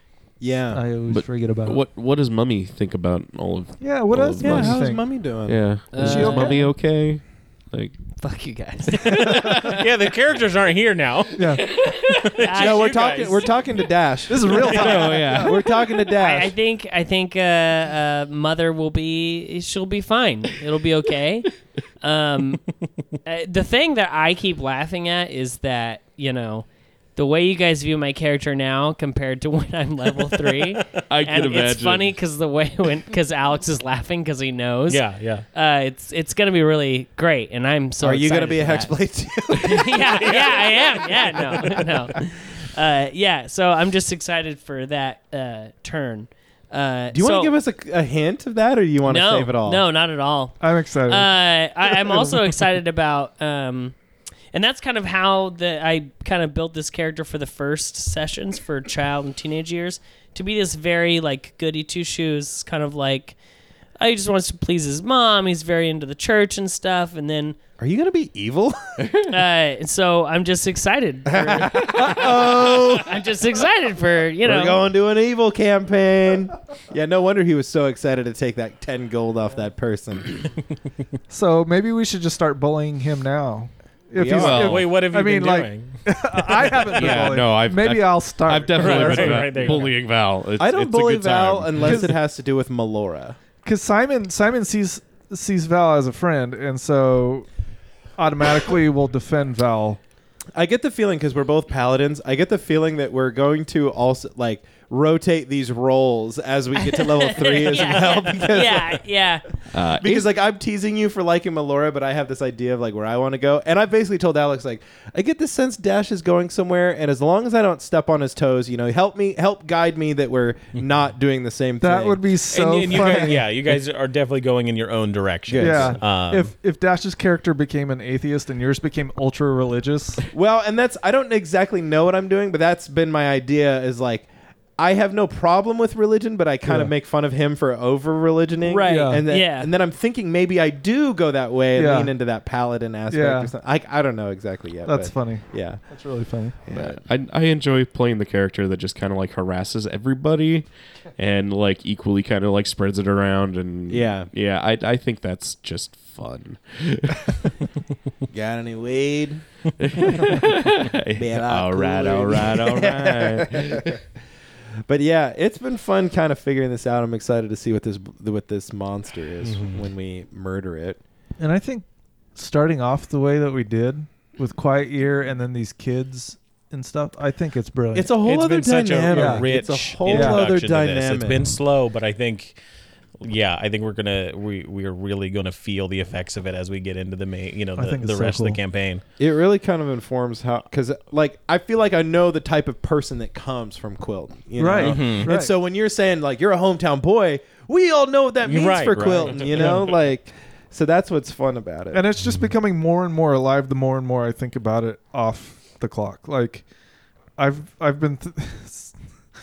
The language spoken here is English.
yeah, I always But forget about. Uh, What Oh, what does Mummy think about all of Yeah, what all else? of Yeah, yeah. those? how- How's Interesting. mummy doing? Yeah. Is is she Uh, Mummy okay? Like Fuck you guys. Yeah, the characters aren't here now. Yeah. No, we're you talking. guys. We're talking to Dash. this is real time. yeah, we're talking to Dash. I, I think I think uh, uh, mother will be she'll be fine. It'll be okay. um, uh, the thing that I keep laughing at is that you know the way you guys view my character now compared to when I'm level three, I and can imagine. it's funny because the way when because Alex is laughing because he knows. Yeah, yeah. Uh, it's it's gonna be really great, and I'm so. Are you excited gonna be a for that. hexblade too? yeah, yeah, I am. Yeah, no, no. Uh, yeah, so I'm just excited for that uh, turn. Uh, Do you so- want to give us a, a hint of that, or do you want to no, save it all? No, not at all. I'm excited. Uh, I, I'm also excited about, um, and that's kind of how the I kind of built this character for the first sessions for child and teenage years to be this very like goody two shoes kind of like. I just wants to please his mom. He's very into the church and stuff, and then Are you gonna be evil? uh, so I'm just excited. For, oh, I'm just excited for you know. we're going to an evil campaign. Yeah, no wonder he was so excited to take that ten gold off that person. so maybe we should just start bullying him now. If We he's, are. if- Well, Wait, what have you I mean, been like- doing? I haven't been Yeah, bullied. no, I've- maybe I've- I'll start. I've definitely Right, been right, right, there you go. bullying Val. It's, I don't it's a bully good time. Val unless it has to do with Melora. because Simon Simon sees sees Val as a friend, and so automatically will defend Val. I get the feeling because we're both paladins. I get the feeling that we're going to also like rotate these roles as we get to level three as yeah, well. Because yeah, yeah. Uh, Because like I'm teasing you for liking Melora, but I have this idea of like where I want to go, and I basically told Alex like I get the sense Dash is going somewhere, and as long as I don't step on his toes, you know, help me, help guide me that we're not doing the same thing. That would be And- so and you funny. guys, yeah, you guys are definitely going in your own direction. Yeah. Um, if if Dash's character became an atheist and yours became ultra religious, well, and that's I don't exactly know what I'm doing, but that's been my idea is like. I have no problem with religion, but I kind of Yeah. make fun of him for over religioning. Right. Yeah. And then, Yeah. and then I'm thinking maybe I do go that way and Yeah. lean into that paladin aspect Yeah. or something. I, I don't know exactly yet. that's but funny. Yeah. That's really funny. yeah. I, I enjoy playing the character that just kind of like harasses everybody and like equally kind of like spreads it around and Yeah. yeah I, I think that's just fun Got any weed? all right all right all right But yeah, it's been fun kind of figuring this out. I'm excited to see what this what this monster is Mm-hmm. when we murder it. And I think starting off the way that we did with Quiet Year and then these kids and stuff, I think it's brilliant. It's a whole It's other been such a- dynamic. a, rich it's a whole introduction other to this. dynamic. It's been slow, but I think, yeah, I think we're gonna we we are really gonna feel the effects of it as we get into the main, you know, I the, think it's the so rest of cool. the campaign. It really kind of informs how, because like I feel like I know the type of person that comes from Quilt, you know? Right, Mhm. And right. so when you're saying like you're a hometown boy, we all know what that means Right, for right. Quilton, you know, like so that's what's fun about it. and it's just becoming more and more alive the more and more I think about it off the clock. Like I've I've been th-